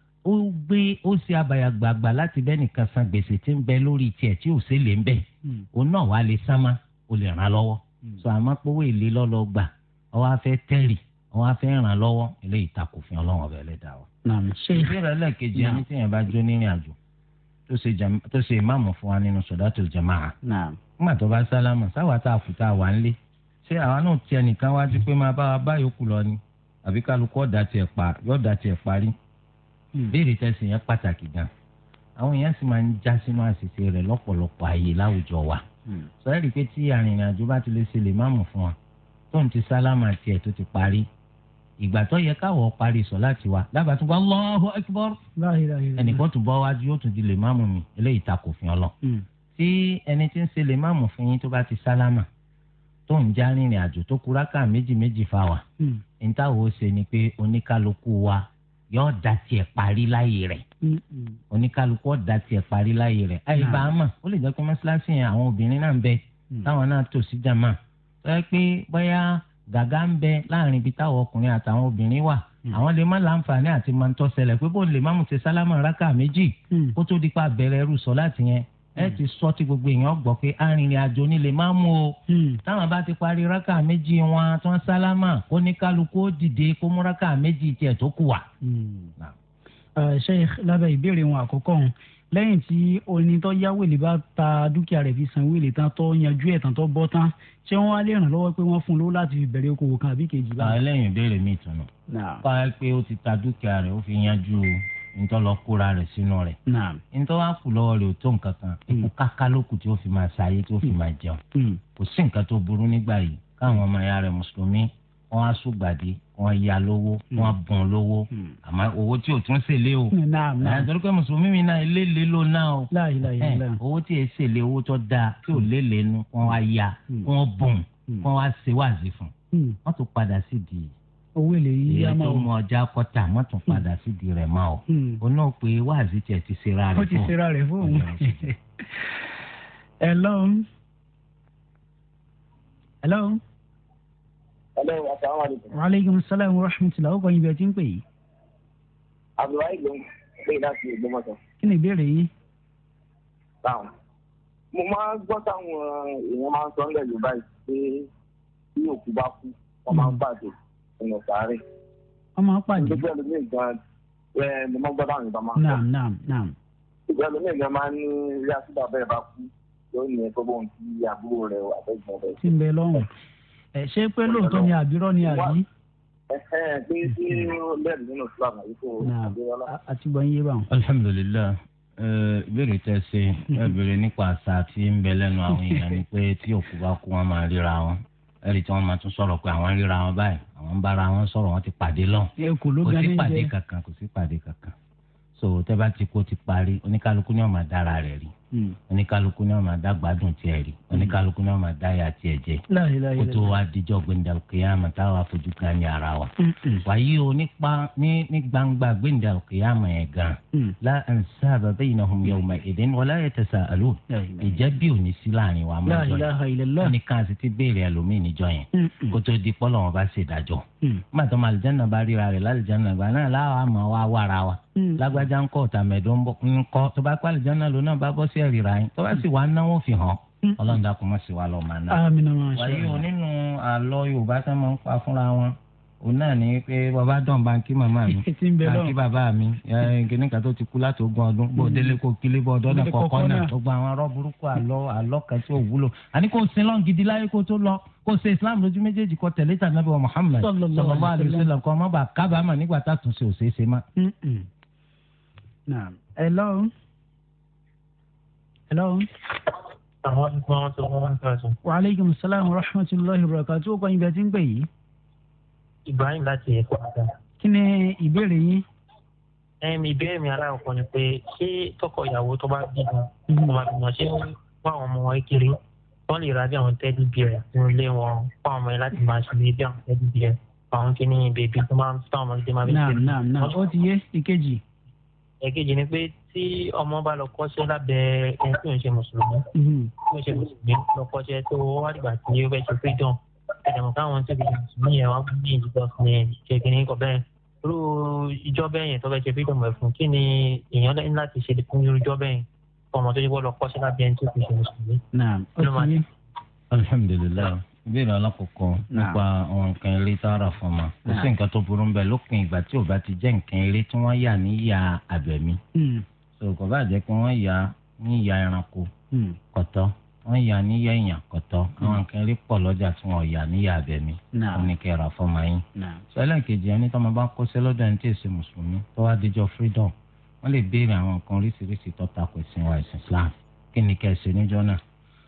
ó gbé ó ṣe abàyàgbàgbà láti bẹ́ nìkan san gbèsè tí ń bẹ lórí tiẹ̀ tí ò sí lè ń bẹ̀ òun náà wá lè sánmá ó lè ràn lọ́wọ́ sọ àmọ́ pé owó èlé lọ́lọ́ gbà ọwọ afẹ tẹrì ọwọ afẹ ràn lọ́wọ́ eléyìí takò fún Ọlọ́run ọbẹ ẹlẹ́dàá wa. Hmm. ṣé ìbéèrè ẹlẹ́ẹ̀kejì ẹni tí yẹn bá jó nírìn àjò tó ṣe ìmáàmù fún wa nínú sọ̀dátù jàmáà. nígbà tó bá sálámù sáwà tá a fò tá a wà ń lé ṣé àwa náà ti ẹnìkan wájú pé máa bá wa bá yòókù lọ ni àbí kálukú ọ̀dà tiẹ̀ pa yọ̀dà tiẹ̀ parí. ìbéèrè tẹ̀sí yẹn pàtàkì gan. àwọn èèyàn sì máa ń já sínú àṣìṣe rẹ̀ lọ́pọ̀lọpọ̀ ààyè láwùjọ wa. sọ̀rọ̀ rí pé tí arìnrìn-àjò bá ti lè ṣe lè máàmù fún wa tóun ti sálámà tiẹ̀ tó ti parí ìgbà tó yẹ káwọ̀ parí sọ láti wá lábàá tó bá Allahu Akbar ẹnìkan tó bọ́ wájú yóò tún di lè máàmù mi eléyìí ta kò fi ọ lọ. tí ẹni tí ń ṣe lè máàmù fún yín tó bá ti sálámà tó ń já rìnrìn àjò tó kura ká méjì méjì fa wa ìtawọ̀ ṣe ni pé oníkálukú wa yóò da tiẹ̀ parí láyé rẹ̀ oníkálukú ọ̀ da tiẹ̀ parí láyé rẹ̀ àyè bá a mọ̀ ó lè jẹ́ pé mọ́ṣáláṣí yẹn àwọn obìnrin náà ń bẹ́ẹ̀ táwọn náà tò sí jàmá tó yẹ pé bóyá gàgá ń bẹ láàrin ibi táwọn ọkùnrin àtàwọn obìnrin wà àwọn lè má láǹfààní àti máa ń tọ́ ṣẹlẹ̀ pé bó lè má mú ṣe sálámà rákà méjì kó tó di pa bẹ̀rẹ̀ ẹrú sọ láti yẹn ẹ ti sọ ti gbogbo èèyàn gbọ́ pé arìnrìn àjò ni lè má mú o táwọn bá ti parí rákà méjì wọn tó ń sálámà kó ní kálukú ó dìde kó mú rákà méjì tiẹ̀ tó kù wá. Sheikh lábẹ́ ìbéèrè wọn àkọ́kọ́ ọ̀hún lẹ́yìn tí onítọ́ yá wèlé bá ta dúkìá rẹ̀ fi san wèlé tán tó yanjú ẹ̀ tán tó bọ́ tán ṣé wọ́n á lè ràn lọ́wọ́ pé wọ́n fún un lówó láti fi bẹ̀rẹ̀ okòwò kan àbí kejì báyìí. lẹ́yìn ìbéèrè mi ìtùnú. bá a pé ó ti ta dúkìá rẹ̀ ó fi yanjú ntọ́lọ kóra rẹ̀ sínú rẹ̀. ntọ́ wa kù lọ́wọ́ rẹ̀ ó tó nǹkan kan ikú káká lókù tí ó fi máa ṣayé tí ó fi máa jẹun. kò sí nǹkan tó burú nígbà yìí káwọn ọmọ ya rẹ̀ mùsùlùmí wọn á sùgbàdì wọn ya lówó wọn bùn lówó àmọ́ owó tí o tún ṣèlé o Hmm. àtọ́rí pé mùsùlùmí mi náà eléle ló náà o owó tí e ṣèlé owó tó dáa tí ò lélẹ̀ nu wọn wá ya wọn bùn wọn wá ṣe wáàzì fún wọn tún padà sí di Hmm. owó èlé yìí yá máa o èyí tó mọ ọjà kọta wọn tún padà sí di rẹ̀ máa o òun náà pé wáàzì tiẹ̀ ti ṣera rẹ̀ fún o Hmm. ti ṣera rẹ̀ fún òun ẹ lọ́hùn ẹ lọ́hùn waaleykum salaam wa rahmatulah ọkọ yín bí ẹ ti ń pè yìí. abdulwayi ló ń pè láti Ògbómọ̀ṣọ́. kí ni ìbéèrè yín. báwo mo máa ń gbọ́ táwọn èèyàn máa ń sọ ńlẹ̀ yorùbá yìí pé bí òkú bá kú wọ́n máa ń pàdé ọ̀nà sáré. wọ́n máa ń pàdé. ìgbésẹ̀ ẹlòmíì gan ẹ mo máa ń gbọ́ táwọn yorùbá máa ń sọ. naam naam naam. ìgbésẹ̀ ẹlòmíì gan máa ń ní rí àtúbà bẹ́ẹ̀ bá kú lónìí ẹ̀ tó bóun ti àbúrò rẹ̀ àtẹ̀gbọ́n rẹ̀. ti ń bẹ lọ́rùn ẹ ṣé pé lóòótọ́ ni àbírọ́ ni àbí. àtìgbọ̀nyé bá wọn. alhamdulilayi ìbéèrè tẹ ṣe ìbéèrè nípa àṣà tí ń bẹ lẹ́nu àwọn èèyàn ni pé tí òkú bá kú wọn máa ríra wọn ẹ̀rí tí wọ́n máa tún sọ̀rọ̀ pé àwọn ríra wọn báyìí àwọn ń bára wọn sọ̀rọ̀ wọn ti pàdé lọ kò sí pàdé kankan kò sí pàdé kankan so tẹ́ bá ti kó ti parí oníkálukú ni wọ́n máa dára rẹ̀ rí Hmm. oníkálukú náà máa dá gbádùn tiẹ̀ rí oníkálukú náà máa dá ya tiẹ̀ jẹ kó tó wá díjọ́ gbẹ̀ndàlùkìyàmà táwa fojú kan ní ara wa. Hmm, wàyí o nípa ní gbangba gbẹ̀ndàlùkìyàmà yẹn gan Hmm. la ansaba bainahum yawma idin wala yatasalu ìjẹ́ bí ò ní sí láàrin wa máa jọ yẹn wọ́n ní ká sì ti béèrè ẹlòmíì níjọ yẹn Hmm, kó tó di pọ́lọ̀ wọn bá ṣe ìdájọ́. màtọ́ ma àlìjáná bá ríra rẹ̀ lálìjáná gbà náà láwa máa wá wára wa lágbájá ńkọ́ ọ̀tàmẹ̀dọ́ ńkọ́ tó bá pàlì jọ́nà lónà bá bọ́ sí ẹ̀rìrà yín tó bá sì wá náwó fi hàn ọlọ́run dàkú mọ́ sí wa lọ́ọ́ máa ná. wàyí o nínú àlọ́ yorùbá tá máa ń pa fúnra wọn òun náà ní pé bàbá dán báńkì màmá mi báńkì bàbá mi kìnìún kan tó ti kú láti ogún ọdún bó délé kó kílé Mm. bó ọdọ́dọ̀ kọ̀ọ̀kan náà tó gba àwọn arọ́ burúkú àlọ́ àlọ́ kan tí ò wúlò àní kò sin lọ́n gidi láyé kó tó lọ kó ṣe islam lójú méjèèjì kó tẹ̀lé tànàbí wa muhammed sallallahu alaihi wasallam kó má bàa kábàámà nígbà tá a tún ṣe òṣèṣe má. Naam. Hmm, Hello. Hello. Wa aleykum salaam wa rahmatulahi wa barakatuh. Ó kọ́ ibẹ̀ tí ń pè yìí. Ibrahim láti Èkó Ada. Kí ni ìbéèrè yín? Ẹ̀mi ìbéèrè mi aláǹkọ́ ni pé ṣé tọkọ ìyàwó tó bá bímọ tó bá bímọ ṣé wọ́n àwọn ọmọ wọn kiri wọ́n lè ra bí àwọn tẹ́lí bíẹ̀ nínú ilé wọn fún àwọn ọmọ yẹn láti máa ṣe bí àwọn tẹ́lí bíẹ̀ àwọn kìíní bèbí tó máa ń tọ́ àwọn ọmọdé máa bí ṣe. Naam naam ó ti yé ìkejì ẹ̀kejì ni pé tí ọmọ bá lọ kọ́ṣẹ́ lábẹ́ ẹni tí ò ń ṣe mùsùlùmí Hmm. tí ò ń ṣe mùsùlùmí lọ kọ́ṣẹ́ tó wá dìgbà tí ó fẹ́ ṣe freedom ẹ̀dẹ̀mọ̀ káwọn tí kò ṣe mùsùlùmí yẹn wá fún ní ìjọba fún ní ìṣèkìní kọ bẹ́ẹ̀ irú ìjọ bẹ́ẹ̀ yẹn tó fẹ́ ṣe freedom ẹ̀ fún kí ni èèyàn lẹ́yìn láti ṣe fún irú ìjọ bẹ́ẹ̀ ọmọ tó ṣe wọ́n lọ kọ́ṣẹ́ lábẹ́ ẹni tí kò ṣe mùsùlùmí. alhamdulilayi ìbéèrè alákọ̀ọ́kọ́ nípa àwọn nǹkan eré tá a rà fún ọmọ kò sí nǹkan tó burú bẹ́ẹ̀ lópin ìgbà tí ò bá ti jẹ́ nǹkan eré tí wọ́n yà ní ìyá abẹ̀mí Hmm. kò bá jẹ́ pé wọ́n yà ní ìyá ẹranko Hmm. kọ̀tọ́ wọ́n yà ní ìyá èèyàn kọ̀tọ́ àwọn nǹkan eré pọ̀ lọ́jà tí wọ́n yà ní ìyá abẹ̀mí wọ́n ní kẹ́ rà fún ọmọ yín. sọlá kejì ẹni tó máa bá kó sí lọ́dọ̀ ẹni tí èsì mùsùlùmí tó wá díjọ freedom wọ́n lè béèrè àwọn nǹkan oríṣiríṣi tó takò ìsìn wa ìsìn Islam kí ni kẹ́ ẹ ṣe níjọ́ náà